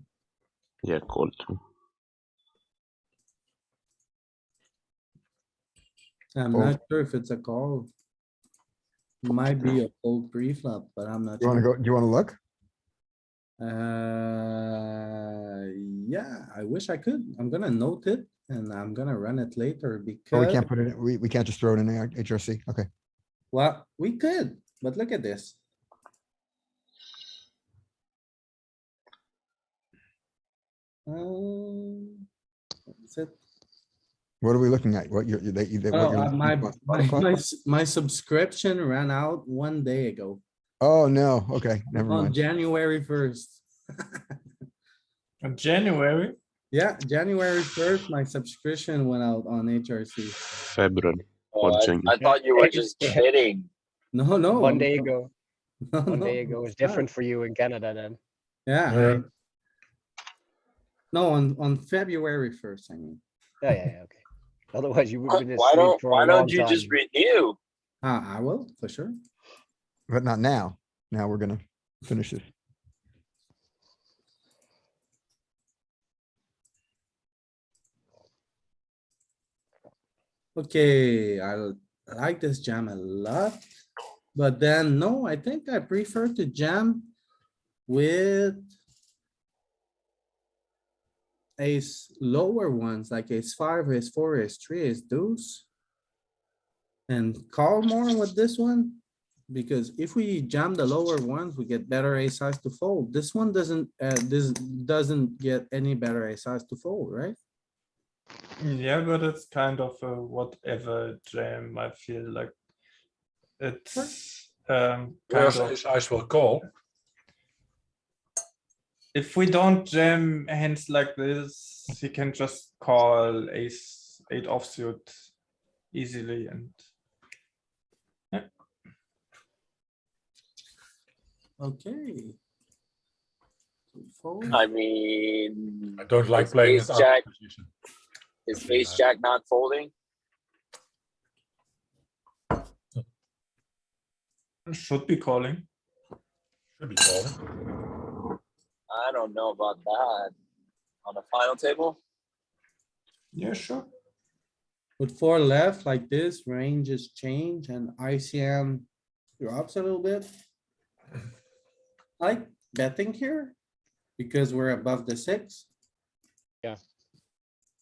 Yeah, call too. I'm Oh. not sure if it's a call. Might be a old pre-flop, but I'm not. You wanna sure. go, do you wanna look? Uh, yeah, I wish I could. I'm gonna note it and I'm gonna run it later Or we because, can't put it, in- we, we can't just throw it in our HRC? Okay. well, we could, but look at this. Um, that's it. What are we looking at? What you're, you- that you, that what Oh, you're. uh, looking my, for? my, Fuck. my s- my subscription ran out one day ago Oh, no, okay, never on mind. January first. In January, Yeah, January first, my subscription went out on Hmm. HRC. February. Oh, Or I, Jenkins. I thought you were just kidding. No, no. One day ago, no, one no, day ago is it's not. different for you in Canada then. Yeah, Yeah. no, on, on February first, I mean. Yeah, yeah, yeah, okay. Otherwise you would Why have been Uh, why asleep don't, for a why long don't you time. just renew? Ah, I will, for sure. But not now. Now we're gonna finish this. Okay, I l- I like this jam a lot. But then, no, I think I prefer to jam with ace lower ones like ace five, ace four, ace three, ace deuce. And call more with this one, because if we jam the lower ones, we get better ace size to fold. This one doesn't, uh, this doesn't get any better ace size to fold, right? yeah, but it's kind of a whatever jam, I feel like. It's, um, kind Whereas of, ace ice will call, if we don't jam hands like this, he can just call ace, eight offsuit easily and. Okay. Two fold. I mean, I don't like It's playing ace it out jack. of position. is ace jack not folding? Should be calling. Should be calling. I don't know about that. On the final table? Yeah, sure. With four left like this, ranges change and ICM drops a little bit. I Like betting here, because we're above the six. Yeah.